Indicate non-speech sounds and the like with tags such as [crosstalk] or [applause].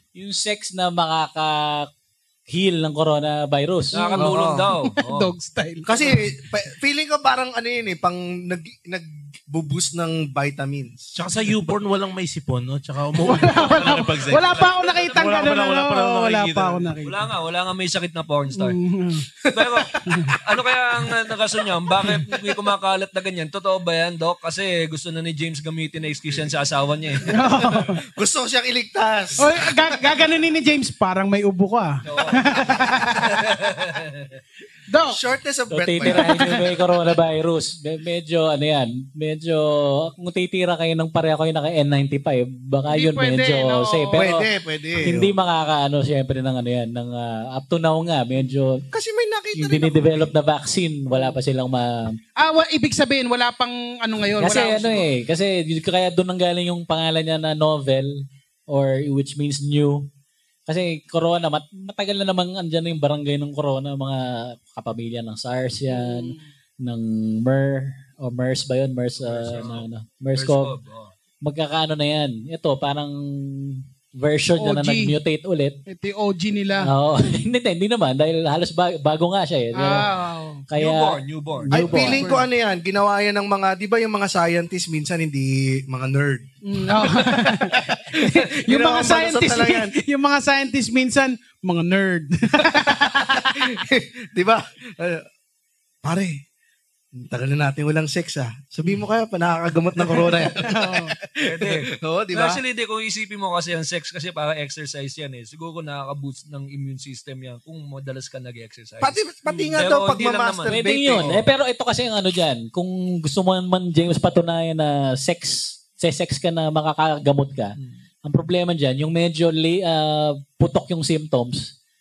Yung sex na makaka-heal ng coronavirus. Nakakatulong Oo. daw. Oo. Dog style. Kasi pa- feeling ko parang ano yun eh, pang nag, nag-boost ng vitamins. Tsaka sa Uborn, walang may sipon, no? Tsaka umuwi. Wala, wala pa ako nakitang Wala, ganun. wala, wala ano, pa ako Wala nakikita. pa ako nakita. Wala nga, wala nga may sakit na porn star. Pero ano kaya ang uh, nakaso niya? Bakit may kumakalat na ganyan? Totoo ba yan, Doc? Kasi gusto na ni James gamitin na excuse yan sa asawa niya eh. Gusto ko siyang iligtas. Oy, ga- gaganunin ni James, parang may ubo [laughs] ka. Doc, Shortness of So, breath ba yun? titirahin nyo may coronavirus. Me- Medyo, ano yan, medyo, kung titira kayo ng pareho kayo naka-N95, baka Hindi yun pwede, medyo no? safe. Pero, [laughs] Pwede, pwede. hindi makakaano siyempre ng ano yan, ng ah, up to now nga, medyo, Kasi may nakita yung rin ako. dinidevelop na vaccine, wala pa silang ma... ah, wa- ibig sabihin, wala pang ano ngayon. Kasi wala ano eh, kasi yun- kaya doon ang galing yung pangalan niya na novel or which means new. Kasi corona, mat- matagal na namang andyan na yung barangay ng corona, mga kapamilya ng SARS yan, ng MER, o MERS ba yun? MERS, ah, Mm. MERS, ano, oo. ano, First oh. MERS-CoV. of, oo. Magkakaano na yan. Ito, parang version niya na OG. nag-mutate ulit. eh. Ito yung OG nila. Ah. Oo, [laughs] hindi, hindi naman, dahil halos ba- bago nga siya eh. Pero, Ah, oo. kaya, newborn, newborn. Ay, Newborn. feeling ko ano yan, ginawa yan ng mga, di ba yung mga scientists minsan hindi mga nerd. [laughs] Mm, [laughs] oo. [laughs] yung mga Ginawa ang balusot scientist, na lang yan. [laughs] yung mga scientist minsan mga [laughs] nerd. di ba? Eh, pare, tagal na natin walang sex ah. Sabihin mo kaya, panakagamot ng corona yan. [laughs] Pwede. Oo, di ba? Actually, di, kung isipin mo kasi ang sex kasi para exercise yan eh. Siguro nakaka-boost ng immune system yan kung madalas ka nag-exercise. Pati, pati nga Pero daw hindi lang naman. pagmamasturbate. Pwede yun. oh. eh. Eh, pero ito kasi yung ano dyan, kung gusto mo man, James, patunayan na sex, sa sex ka na makakagamot ka, Hmm. ang problema dyan, yung medyo li, ah, putok yung symptoms